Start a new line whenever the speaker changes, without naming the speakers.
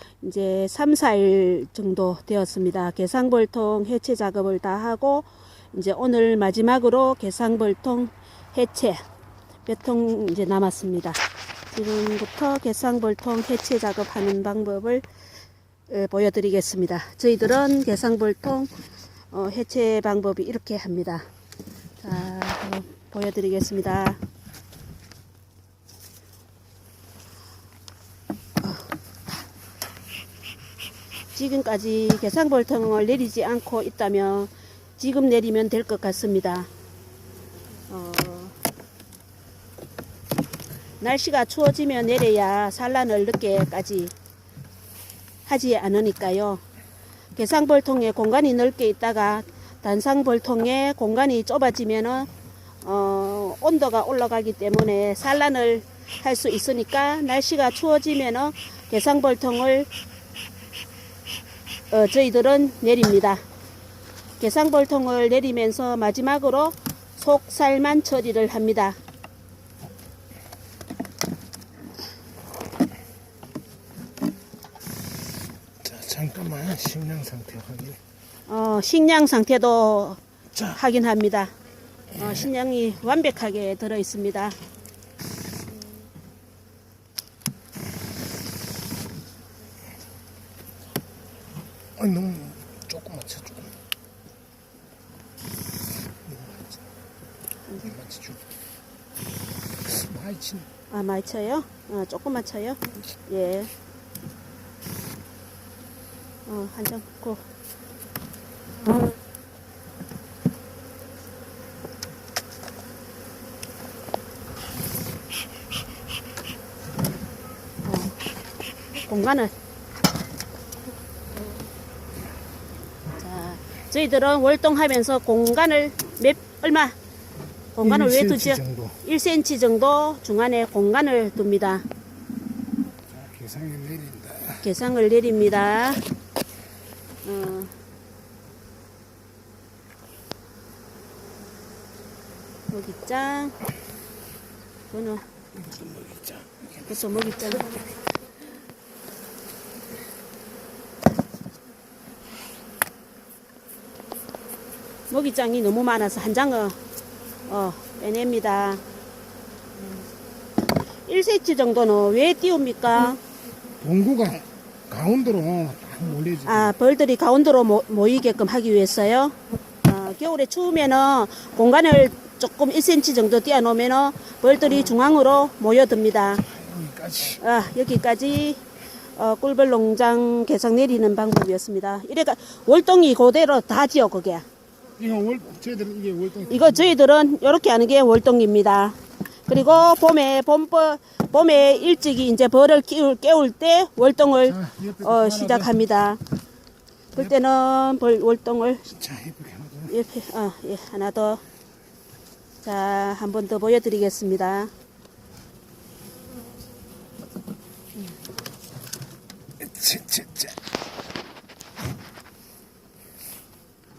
이제 3, 4일 정도 되었습니다. 개상벌통 해체 작업을 다 하고 이제 오늘 마지막으로 개상벌통 해체 몇 통 이제 남았습니다. 지금부터 개상벌통 해체 작업하는 방법을 어, 보여드리겠습니다. 저희들은 개상벌통 어, 해체 방법이 이렇게 합니다. 자, 보여드리겠습니다. 지금까지 개상벌통을 내리지 않고 있다면 지금 내리면 될 것 같습니다. 어, 날씨가 추워지면 내려야 산란을 늦게까지 하지 않으니까요. 개상벌통에 공간이 넓게 있다가 단상벌통에 공간이 좁아지면은 어, 온도가 올라가기 때문에 산란을 할 수 있으니까 날씨가 추워지면은 개상벌통을 어, 저희들은 내립니다. 개상벌통을 내리면서 마지막으로 속살만 처리를 합니다.
자 잠깐만 식량 상태 확인.
어, 식량 상태도
자
확인합니다. 어, 식량이 완벽하게 들어 있습니다.
아니 너무 조금만 쳐 조금. 이거만 쳐 줘. 많이 친.
아, 많이 쳐요? 어, 조금만 쳐요? 예. 어, 한장 고. 어, 공간을. 자, 저희들은 월동하면서 공간을 몇, 얼마? 공간을 왜
1cm
두죠?
정도.
1cm 정도 중간에 공간을 둡니다.
자 계상에 내린다.
계상을 내립니다. 어, 먹이장, 그거는
이것도 먹이자.
그것도 먹이장. 먹이장이 너무 많아서 한 장을 어, 빼냅니다. 1cm 정도는 왜 띄웁니까?
동구가 가운데로 딱 몰려지.
아, 벌들이 가운데로 모, 모이게끔 하기 위해서요. 아, 겨울에 추우면은 공간을 조금 1cm 정도 띄워 놓으면은 벌들이 중앙으로 모여듭니다.
여기까지.
아, 여기까지 어, 꿀벌 농장 개성 내리는 방법이었습니다. 이래가 월동이 그대로 다 지어 그게.
이거 월 저희들 이게 월동.
이거 저희들은 이렇게 하는 게 월동입니다. 그리고 봄에 봄벌 봄에 일찍이 이제 벌을 깨울, 깨울 때 월동을
자, 옆에
어, 시작합니다. 그때는 벌 월동을
더. 자 옆에 하나 더.
어, 예, 하나 더. 자, 한 번 더 보여드리겠습니다.
자, 자, 자.